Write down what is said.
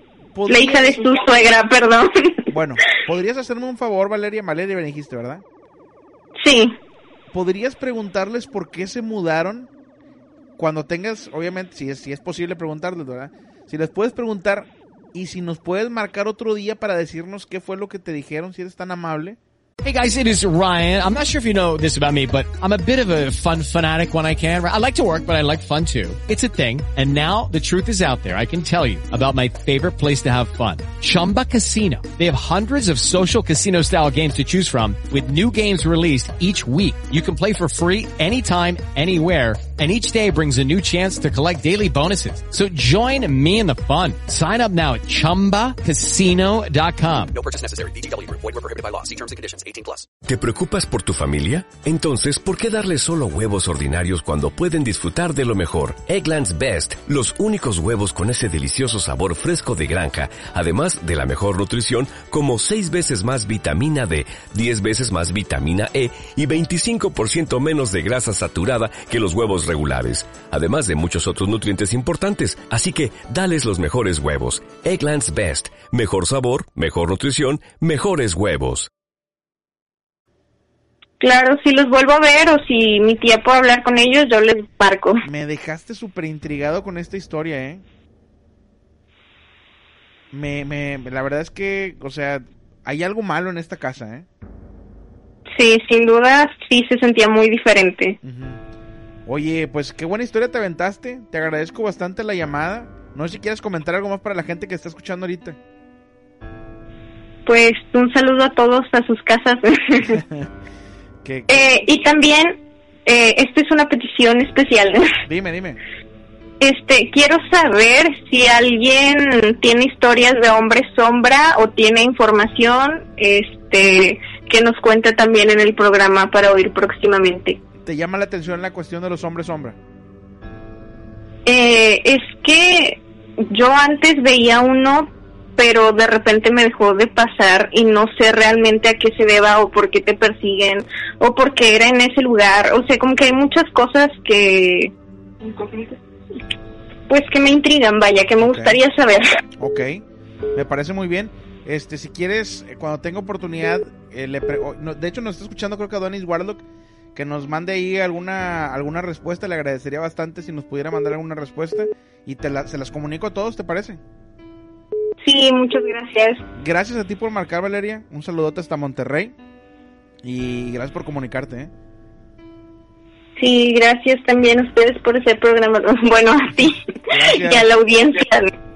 La hija de su suegra, perdón. Bueno, ¿podrías hacerme un favor, Valeria? Valeria me dijiste, ¿verdad? Sí. ¿Podrías preguntarles por qué se mudaron? Cuando tengas, obviamente, si es, si es posible preguntarles, ¿verdad? Si les puedes preguntar y si nos puedes marcar otro día para decirnos qué fue lo que te dijeron, si eres tan amable. Hey guys, it is Ryan. I'm not sure if you know this about me, but I'm a bit of a fun fanatic when I can. I like to work, but I like fun too. It's a thing. And now the truth is out there. I can tell you about my favorite place to have fun. Chumba Casino. They have hundreds of social casino style games to choose from with new games released each week. You can play for free anytime, anywhere. And each day brings a new chance to collect daily bonuses. So join me in the fun. Sign up now at chumbacasino.com. No purchase necessary. VGW Group. Void were prohibited by law. See terms and conditions. 18 plus. ¿Te preocupas por tu familia? Entonces, ¿por qué darles solo huevos ordinarios cuando pueden disfrutar de lo mejor? Eggland's Best, los únicos huevos con ese delicioso sabor fresco de granja, además de la mejor nutrición, como 6 veces más vitamina D, 10 veces más vitamina E y 25% menos de grasa saturada que los huevos regulares, además de muchos otros nutrientes importantes. Así que, dales los mejores huevos. Eggland's Best, mejor sabor, mejor nutrición, mejores huevos. Claro, si los vuelvo a ver o si mi tía puede hablar con ellos, yo les marco. Me dejaste súper intrigado con esta historia, ¿eh? Me, me, la verdad es que, o sea, hay algo malo en esta casa, ¿eh? Sí, sin duda, sí se sentía muy diferente. Oye, pues qué buena historia te aventaste. Te agradezco bastante la llamada. No sé si quieres comentar algo más para la gente que está escuchando ahorita. Pues un saludo a todos a sus casas. Eh, y también, eh, esta es una petición especial. Dime, dime. Este, quiero saber si alguien tiene historias de hombre sombra o tiene información, este, que nos cuente también en el programa para oír próximamente. ¿Te llama la atención la cuestión de los hombres sombra? Eh, es que yo antes veía uno, pero de repente me dejó de pasar y no sé realmente a qué se deba o por qué te persiguen o por qué era en ese lugar. O sea, como que hay muchas cosas que, pues que me intrigan, vaya, que me gustaría saber. Ok, me parece muy bien. Este, si quieres, eh, cuando tenga oportunidad, eh, le pre- de hecho nos está escuchando creo que Adonis Warlock, que nos mande ahí alguna alguna respuesta, le agradecería bastante si nos pudiera mandar alguna respuesta y te la- se las comunico a todos, ¿te parece? Sí, muchas gracias. Gracias a ti por marcar, Valeria. Un saludote hasta Monterrey. Y gracias por comunicarte, ¿eh? Sí, gracias también a ustedes por ese programa. Bueno, a ti Gracias. y a la audiencia.